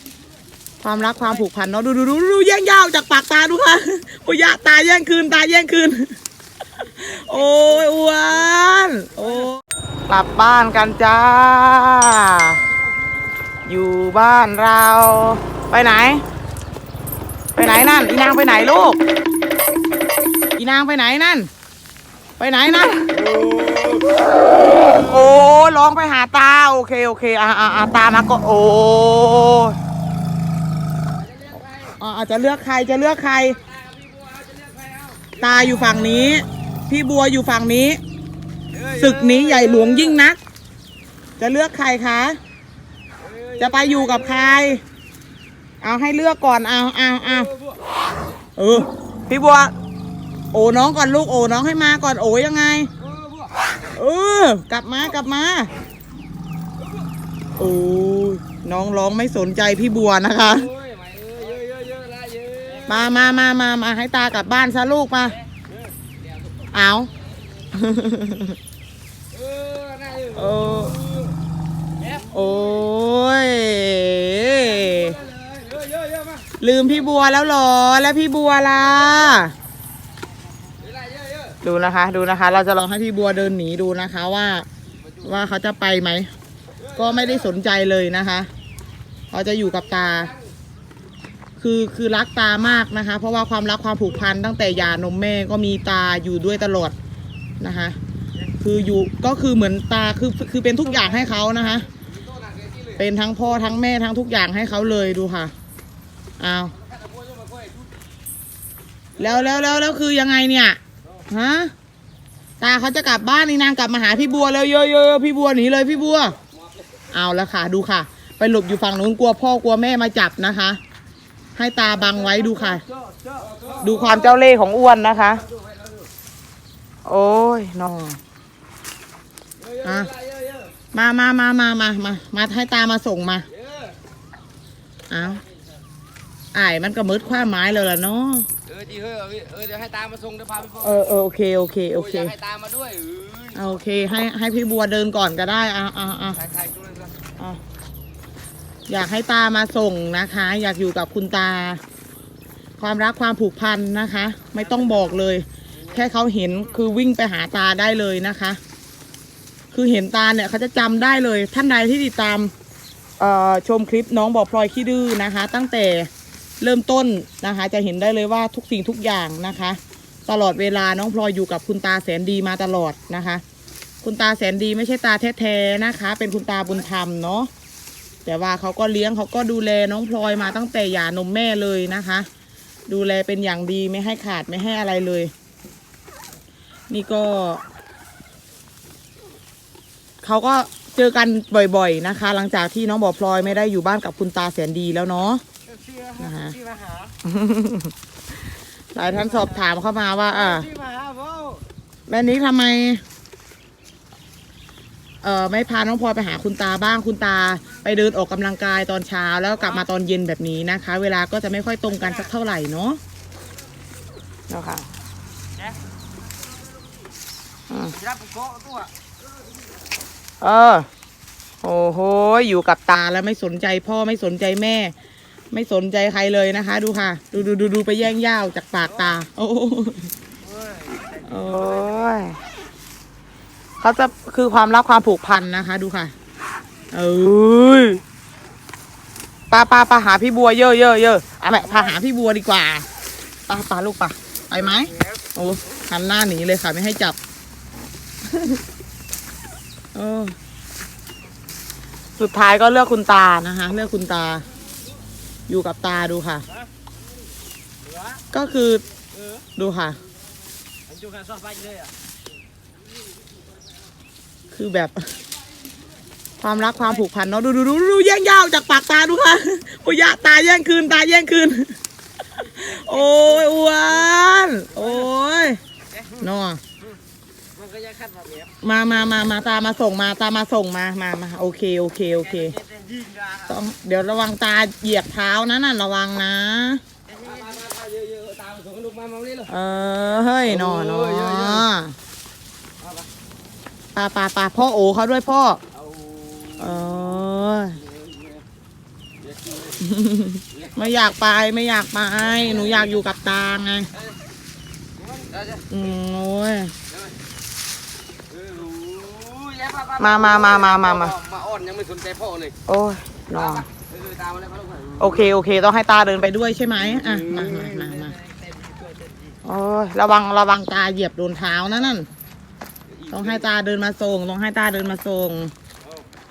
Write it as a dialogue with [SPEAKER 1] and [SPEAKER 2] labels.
[SPEAKER 1] ความรักความผูกพันเนาะดูดูดูดูแย่งยาวจากปากตาดูค่ะโอ้ยะตาแย่งคืนตาแย่งคืน โอ้ยอ้วนโอ้กลับบ้านกันจ้า อยู่บ้านเรา ไปไหน ไปไหนนั่นอีนางไปไหนลูก อีนางไปไหนนั่น ไปไหนนั่น โอ้ร้องไปหาตา โอเค โอเคอ่าอ่าตามาก็โอ้อ่าอาจจะเลือกใครจะเลือกใคร ตาอยู่ฝั่งนี้ พี่บัวอยู่ฝั่งนี้ศึกนี้ใหญ่หลวงยิ่งนัก จะเลือกใครคะ จะไปอยู่กับใคร เอาให้เลือกก่อนเอาเอาเอาเออพี่บัว โอ้น้องก่อนลูกโอ้น้องให้มาก่อนโอ้ยังไง เออ กลับมากลับมา โอ้ยน้องร้องไม่สนใจพี่บัวนะคะมามามามามาให้ตากลับบ้านซะลูกมา เอาเออโอ้ยลืมพี่บัวแล้วเหรอ แล้วพี่บัวล่ะ ดูนะคะ ดูนะคะ เราจะลองให้พี่บัวเดินหนีดูนะคะว่าว่าเขาจะไปไหม ก็ไม่ได้สนใจเลยนะคะเขาจะอยู่กับตา คือคือรักตามากนะคะ เพราะว่าความรักความผูกพันตั้งแต่ยานมแม่ก็มีตาอยู่ด้วยตลอดนะคะ คืออยู่ก็คือเหมือนตาคือคือเป็นทุกอย่างให้เขานะคะ เป็นทั้งพ่อทั้งแม่ทั้งทุกอย่างให้เขาเลยดูค่ะอ้าวแล้วแล้วแล้วแล้วคือยังไงเนี่ย ฮะตาเขาจะกลับบ้านนี่นางกลับมาหาพี่บัวแล้วเยอะๆพี่บัวหนีเลยพี่บัว เอาแล้วค่ะ ดูค่ะ ไปหลบอยู่ฝั่งนู้นกลัวพ่อกลัวแม่มาจับนะคะ ให้ตาบังไว้ดูค่ะ ดูความเจ้าเล่ห์ของอ้วนนะคะ โอ้ยน้องอะมามามามามามามาให้ตามาส่งมาเอาวอ้ายมันก็มืดคว้าไม้เลยล่ะเนาะ
[SPEAKER 2] ออจีเฮ้ยเอาพี่เออเดี๋ยวให้ตามมาส่งเดี๋ยวพาไปพ่อ
[SPEAKER 1] เออเออโอเคโอเคโอเค
[SPEAKER 2] ยากให้ตามมาด้วยเออ
[SPEAKER 1] เอาโอเค ให้ให้พี่บัวเดินก่อนก็ได้อะอะอะ
[SPEAKER 2] ถ่ายถ่ายดูเลยครับ
[SPEAKER 1] อะอยากให้ตามาส่งนะคะ อยากอยู่กับคุณตา ความรักความผูกพันนะคะ ไม่ต้องบอกเลย แค่เขาเห็นคือวิ่งไปหาตาได้เลยนะคะ คือเห็นตาเนี่ยเขาจะจำได้เลย ท่านใดที่ติดตามเอ่อชมคลิปน้องบอกพลอยขี้ดื้อนะคะ ตั้งแต่ เริ่มต้นนะคะ จะเห็นได้เลยว่าทุกสิ่งทุกอย่างนะคะ ตลอดเวลาน้องพลอยอยู่กับคุณตาแสนดีมาตลอดนะคะ คุณตาแสนดีไม่ใช่ตาแท้ๆนะคะ เป็นคุณตาบุญธรรมเนาะแต่ว่าเขาก็เลี้ยงเขาก็ดูแลน้องพลอยมาตั้งแต่หย่านมแม่เลยนะคะ ดูแลเป็นอย่างดีไม่ให้ขาดไม่ให้อะไรเลย นี่ก็เขาก็เจอกันบ่อยๆนะคะ หลังจากที่น้องบอพลอยไม่ได้อยู่บ้านกับคุณตาแสนดีแล้วเนาะ นะคะ
[SPEAKER 2] ที่มาหา
[SPEAKER 1] หลายท่านสอบถามเข้ามาว่าอ่า
[SPEAKER 2] ที่มาหาพ่อ
[SPEAKER 1] แม่นี้ทำไม เอ่อไม่พาน้องพลอยไปหาคุณตาบ้างคุณตา ไปเดินออกกำลังกายตอนเช้าแล้วกลับมาตอนเย็นแบบนี้นะคะ เวลาก็จะไม่ค่อยตรงกันสักเท่าไหร่เนาะเนาะค่ะอืม
[SPEAKER 2] รับโก้ตัว
[SPEAKER 1] เออโอ้โหอยู่กับตาแล้วไม่สนใจพ่อไม่สนใจแม่ ไม่สนใจใครเลยนะคะ ดูค่ะ ดูดูดูดูไปแย่งย่าวจากปากตา โอ้โหโอ้ยเขาจะคือความรักความผูกพันนะคะ ดูค่ะ เอ้ยปาปาปาหาพี่บัวเยอะเยอะเยอะอะแม่พาหาพี่บัวดีกว่าปาปาลูกปาไปไหมโอ้หันหน้าหนีเลยค่ะ ไม่ให้จับเออสุดท้ายก็เลือกคุณตานะคะ เลือกคุณตา อยู่กับตาดูค่ะ ก็คือดูค่ะ
[SPEAKER 2] จูกันซอฟไปเลยอะ
[SPEAKER 1] คือแบบ ความรักความผูกพันเนาะดูดูดูดูแย่งยาวจากปากตาดูค่ะโอ้ยะตาแย่งคืนตาแย่งคืน โอ้ยอ้วนโอ้ยเนาะ
[SPEAKER 2] มันก็ยังคัดแบบนี้
[SPEAKER 1] มามามามาตามาส่งมาตามาส่งมามามาโอเคโอเคโอเค
[SPEAKER 2] ยิงดา
[SPEAKER 1] ต้องเดี๋ยวระวังตาเหยียบเท้านะน่ะระวังนะ
[SPEAKER 2] มามามาเยอะๆตามส่งลูกมามานี่เลย
[SPEAKER 1] เออเฮ้ยหนอหนอ
[SPEAKER 2] โอ้ยเยอะ
[SPEAKER 1] ปาปาปาพ่อโอเขาด้วยพ่อ
[SPEAKER 2] เอา
[SPEAKER 1] เออ ไม่อยากไปไม่อยากไป หนูอยากอยู่กับตาไง
[SPEAKER 2] ได้จ้ะ
[SPEAKER 1] อืมโอ้ย
[SPEAKER 2] เออโอ้ยแล้วป้ป้
[SPEAKER 1] มามามามามามา
[SPEAKER 2] มาอ้อนยังไม่สนใจพ่อเลย
[SPEAKER 1] โอ้ยนอน
[SPEAKER 2] เออตามมาเลยพ่อลูก
[SPEAKER 1] โอเคโอเค ต้องให้ตาเดินไปด้วยใช่ไหมอะมามามามาโอ้ยระวังระวังตาเหยียบโดนเท้านะนั่นต้องให้ตาเดินมาส่งต้องให้ตาเดินมาส่ง